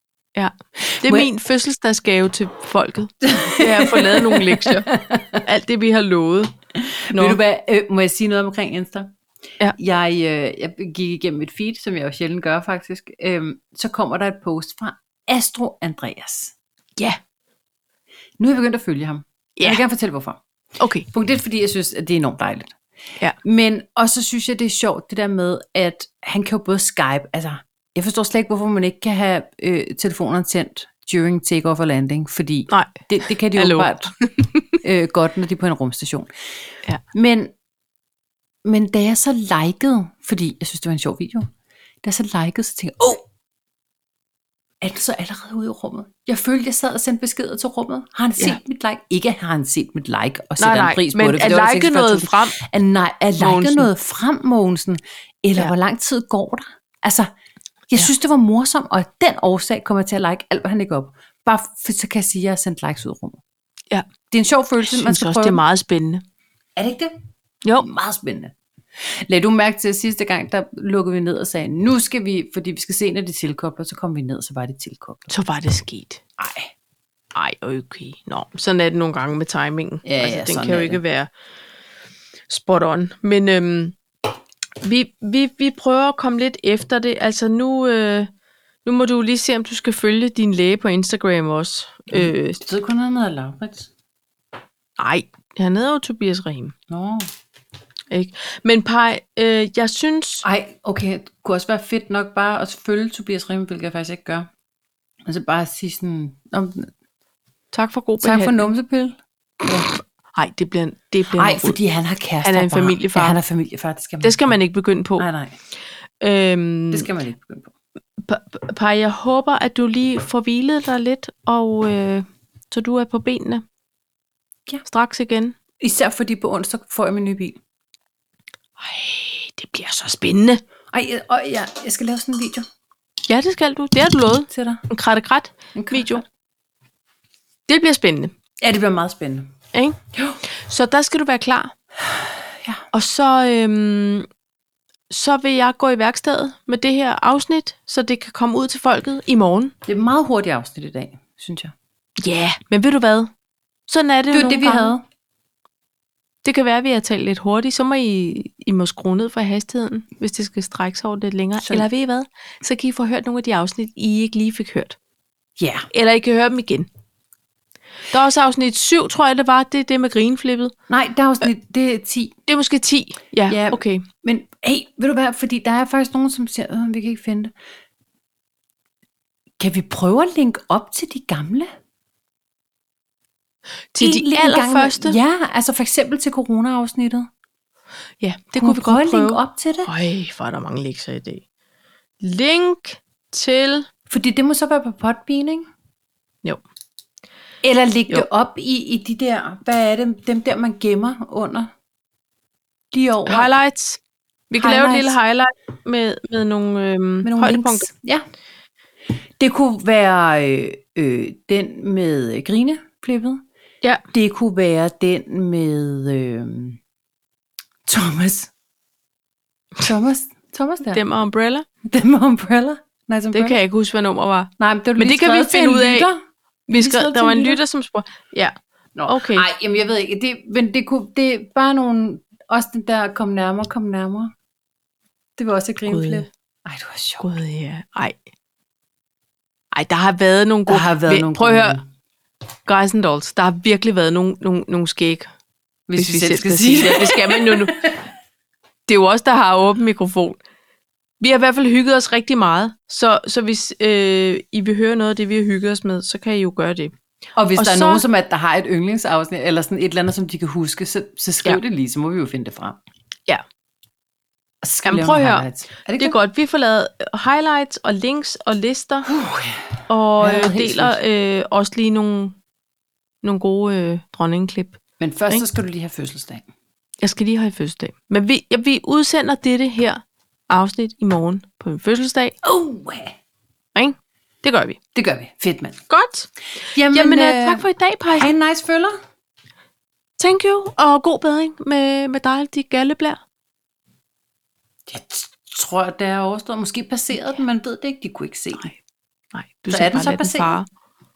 Ja. Det er Må jeg- min fødselsdagsgave til folket. Det er at få lavet nogle lektier. Alt det, vi har lovet. Nå. Nå. Ved du hvad, øh, må jeg sige noget omkring Insta? Ja. Jeg, øh, jeg gik igennem et feed, som jeg jo sjældent gør faktisk. Øhm, så kommer der et post fra Astro Andreas. Ja. Nu er jeg begyndt at følge ham. Ja. Jeg Ja. vil gerne fortælle hvorfor. Okay. Punkt et, fordi jeg synes, at det er enormt dejligt. Ja. Men også synes jeg, det er sjovt det der med, at han kan jo både Skype, altså jeg forstår slet ikke, hvorfor man ikke kan have øh, telefonerne tændt during takeoff og landing, fordi Nej. det, det kan de Hallo. jo bare øh, godt, når de er på en rumstation. Ja. Men, men da jeg så likede, fordi jeg synes, det var en sjov video, da jeg så likede, så tænkte jeg, åh, oh, er den så allerede ude i rummet? Jeg følte, jeg sad og sendte beskeder til rummet. Har han set Ja. ja. mit like? Ikke har han set mit like og Nej, sætter nej, en pris men på det. for at det var der like 46.000. noget frem, At, nej, at like Mogensen. noget frem, Mogensen. Eller Ja. ja. hvor lang tid går der? Altså, jeg Ja. ja. synes, det var morsomt, og af den årsag kommer jeg til at like alt, hvad han lægger op. Bare for, så kan jeg sige, at jeg har sendt likes ud i rummet. Ja. Det er en sjov følelse, synes man skal også, prøve. det er meget spændende. Er det ikke det? Jo. Det er meget spændende. Lad du mærke til, at sidste gang, der lukkede vi ned og sagde, nu skal vi, fordi vi skal se, når de tilkobler, så kom vi ned, så var de tilkoblet. Så var det sket. Ej, Ej, okay. Nå, sådan er det nogle gange med timingen. Altså, Ja, ja, den sådan kan jo er ikke det. være spot on. Men øhm, vi, vi, vi prøver at komme lidt efter det. Altså nu, øh, nu må du lige se, om du skal følge din læge på Instagram også. Mm. Øh, det ved kun noget, Laurits. nej, han hedder jo Tobias Rahim. Nå, Ikke? Men Paj, øh, jeg synes... Ej, okay, det kunne også være fedt nok bare at følge Tobias Rimmel, hvilket jeg faktisk ikke gør. Altså bare at sige sådan, om, Tak for god tak for behandling. numsepille. Nej, det bliver, det bliver Nej, noget rod. fordi han har kæreste. Han er og en barn. familiefar. Ja, han er familiefar, det skal man Det skal man ikke begynde på. Nej, nej, Øhm, det skal man ikke begynde på. P- Paj, jeg håber, at du lige får hvilet dig lidt, og øh, så du er på benene Ja. straks igen. Især fordi på onsdag får jeg min nye bil. Ej, det bliver så spændende. Ej, jeg- og jeg, jeg skal lave sådan en video Ja, det skal du. Det har du lovet. til dig. En kratte krat En video. Det bliver spændende. Ja, det bliver meget spændende. Ikke? Jo. Så der skal du være klar. Ja. Og så, øhm, så vil jeg gå i værkstedet med det her afsnit, så det kan komme ud til folket i morgen. Det er et meget hurtigt afsnit i dag, synes jeg. Ja, yeah. men ved du hvad? Sådan er det, Det jo var nogle det, vi gange. havde. Det kan være, at vi har talt lidt hurtigt. Så må I, I må skrue ned for hastigheden, hvis det skal strække sig over lidt længere. Så- Sådan. Eller ved I hvad? Så kan I få hørt nogle af de afsnit, I ikke lige fik hørt. Ja. Eller I kan høre dem igen. Der er også afsnit 7, tror jeg det var. Det er det med grinflippet. Nej, der er afsnit, det er 10. Det er måske 10. Ja, Ja. ja. okay. Men hey, ved du hvad, fordi der er faktisk nogen, som siger, at vi kan ikke finde det. Kan vi prøve at linke op til de gamle? Til Egentlig de en gang imellem. allerførste. Ja, Ja, altså for eksempel til corona-afsnittet. ja det Kunne kunne vi vi prøve godt at prøve. linke op til det? Øj, hvor er der mange lektier i dag. Link til... Fordi det må så være på Podbean, ikke? Jo. Eller lægge Jo. det op i, i de der, hvad er det, dem der, man gemmer under. Lige over. Highlights. Vi kan highlights. lave et lille Highlights. highlight med, med nogle, øhm, Med nogle højdepunkter. links. Ja. Det kunne være øh, øh, den med øh, grineflippet. Ja. Det kunne være den med øh, Thomas. Thomas? Thomas der? Dem og Umbrella. Den med Umbrella? Nej, Det umbrella. kan jeg ikke huske, hvad nummer var. Nej, men det, var Men lige det kan vi skrevet til finde en ud af. lytter. Vi skrev, skrev der til var en en lytter, som spurgte. Ja, Nå, Okay. Nej, jamen jeg ved ikke. Det, men det, kunne, det er bare nogle... Også den der, kom nærmere, kom nærmere. Det var også et grinflip. Ej, det var sjovt. gud ja. Ej. Ej, der har været nogle gode... Der har været Ved- nogle Prøv at gode høre, Guys and Dolls, der har virkelig været nogle, nogle, nogle skæg, hvis, Hvis, vi, selv skal sige det. Det skal man jo nu. Det er jo os, der har åben mikrofon. Vi har i hvert fald hygget os rigtig meget, så, så hvis øh, I vil høre noget af det, vi har hygget os med, så kan I jo gøre det. Og hvis Og og der så... så- er nogen, som er, der har et yndlingsafsnit, eller sådan et eller andet, som de kan huske, så, så skriv Ja. ja. det lige, så må vi jo finde det frem. Ja. Og så Jamen, prøv at høre. Er det Det er ikke godt. Vi får lavet highlights og links og lister, Uh, og Ja, øh, helt deler øh, også lige nogle, nogle gode øh, dronningeklip. Men først Ikke? så skal du lige have fødselsdag. Jeg skal lige have fødselsdag. Men vi, ja, vi udsender dette her afsnit i morgen på min fødselsdag. Uh, Oh, Ikke? Det gør vi. det gør vi. Fedt, mand. Godt. Jamen, Jamen, øh, tak for i dag, Paj. Ha' en nice følger. Thank you, og god bedring med, med dig, de galleblær. Jeg t- tror, at det er overstået. Måske passeret den, man ved det ikke. De kunne ikke se den. Nej, du Så skal er den bare så lade passé? fare.